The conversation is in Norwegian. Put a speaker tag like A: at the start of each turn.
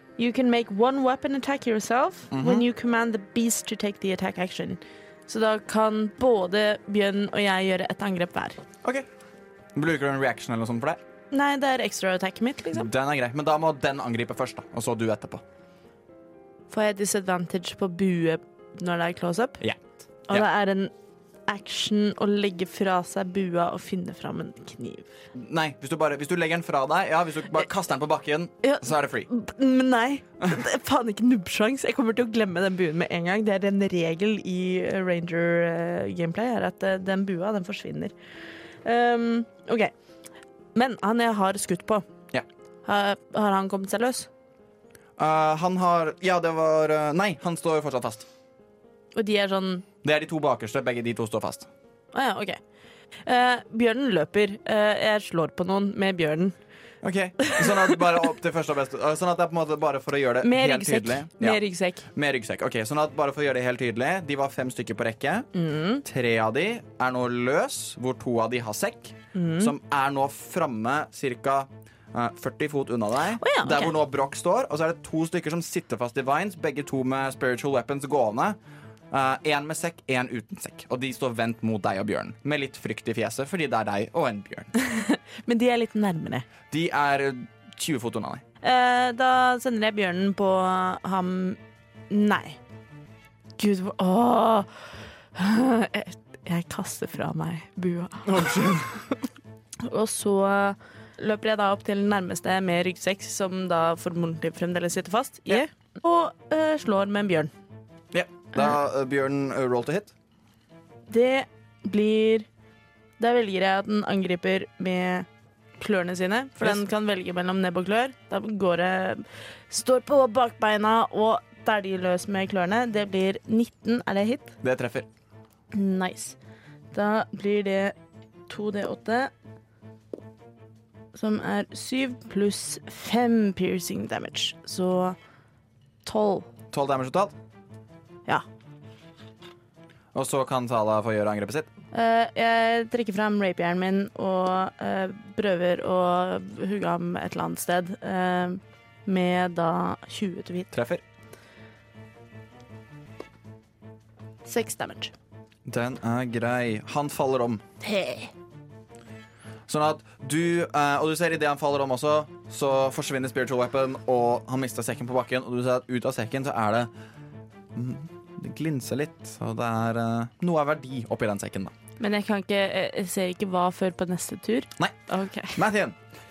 A: you can make one weapon attack yourself when you command the beast to take the attack action. Så da kan både Bjørn og jeg gjøre et angrep hver.
B: OK. Bruker du en reaction eller noe sånt for det?
A: Nei, det er extra attacken mitt, liksom.
B: Den er grei, men da må den angripe først, da. Og så du etterpå.
A: Får jeg disadvantage på bue når det er close up?
B: Ja.
A: Og
B: Ja.
A: det er en action å legge fra seg bua og finne fram en kniv.
B: Nei, hvis du, bare, hvis du legger den fra deg, ja, hvis du bare kaster den på bakken,
A: Ja.
B: så er det free.
A: Men nei. Det er faen ikke nubbsjans. Jeg kommer til å glemme den buen med en gang. Det er en regel i eh, Ranger eh, gameplay er at eh, den bua, den forsvinner. Um, OK. Men han jeg har skutt på,
B: Ja.
A: har, har han kommet seg løs?
B: Eh, han har Ja, det var eh, Nei, han står fortsatt fast.
A: Og de er sånn
B: Det er de to bakerste. Begge de to står fast.
A: Å ja, OK. Eh, bjørnen løper. Eh, jeg slår på noen med bjørnen.
B: Ok, Sånn at bare opp til første og beste eh, Sånn at det er på en måte bare for å gjøre det
A: Med
B: helt
A: ryggsekk.
B: tydelig.
A: Med ryggsekk.
B: Med ryggsekk. Ok, sånn at bare for å gjøre det helt tydelig De var fem stykker på rekke.
A: Mm.
B: Tre av de er nå løs, hvor to av de har sekk.
A: Mhm.
B: Som er nå framme ca. 40 fot unna deg,
A: ja,
B: der
A: ok.
B: hvor nå Broch står. Og så er det to stykker som sitter fast i vines, begge to med spiritual weapons gående. Én med sekk, én uten sekk. Og de står vendt mot deg og bjørnen. Med litt frykt i fjeset, fordi det er deg og en bjørn.
A: Men de er litt nærmere.
B: De er 20 fot unna deg.
A: Eh, da sender jeg bjørnen på ham Nei. Gud, hvor- åh. Jeg, jeg kaster fra meg bua. Og så løper jeg da opp til den nærmeste med ryggsekk, som da formodentlig fremdeles sitter fast, i,
B: Ja.
A: og eh, slår med en bjørn.
B: Ja. Da eh, bjørn eh, roll to hit.
A: Det blir Da velger jeg at den angriper med klørne sine, for
B: Yes.
A: den kan velge mellom nebb og klør. Da går det Står på bakbeina og dæljer løs med klørne. Det blir 19. Er det hit?
B: Det treffer.
A: Nice. Da blir det 2D8, som er 7 pluss 5 piercing damage. Så 12.
B: 12 damage totalt.
A: Ja.
B: Og så kan Tala få gjøre angrepet sitt.
A: Eh, jeg trekker fram rapieren min og eh, prøver å hugge ham et eller annet sted. eh, med da 20 to hit.
B: Treffer.
A: 6 damage.
B: Den er grei. Han faller om.
A: Hey.
B: Sånn at du eh, Og du ser idet han faller om også, så forsvinner spiritual weapon, og han mister sekken på bakken, og du ser at ut av sekken så er det mm, Det glinser litt, og det er eh, noe av verdi oppi den sekken, da.
A: Men jeg, kan ikke, jeg jeg ser ikke hva før på neste tur.
B: Nei.
A: Ok.
B: Mathien,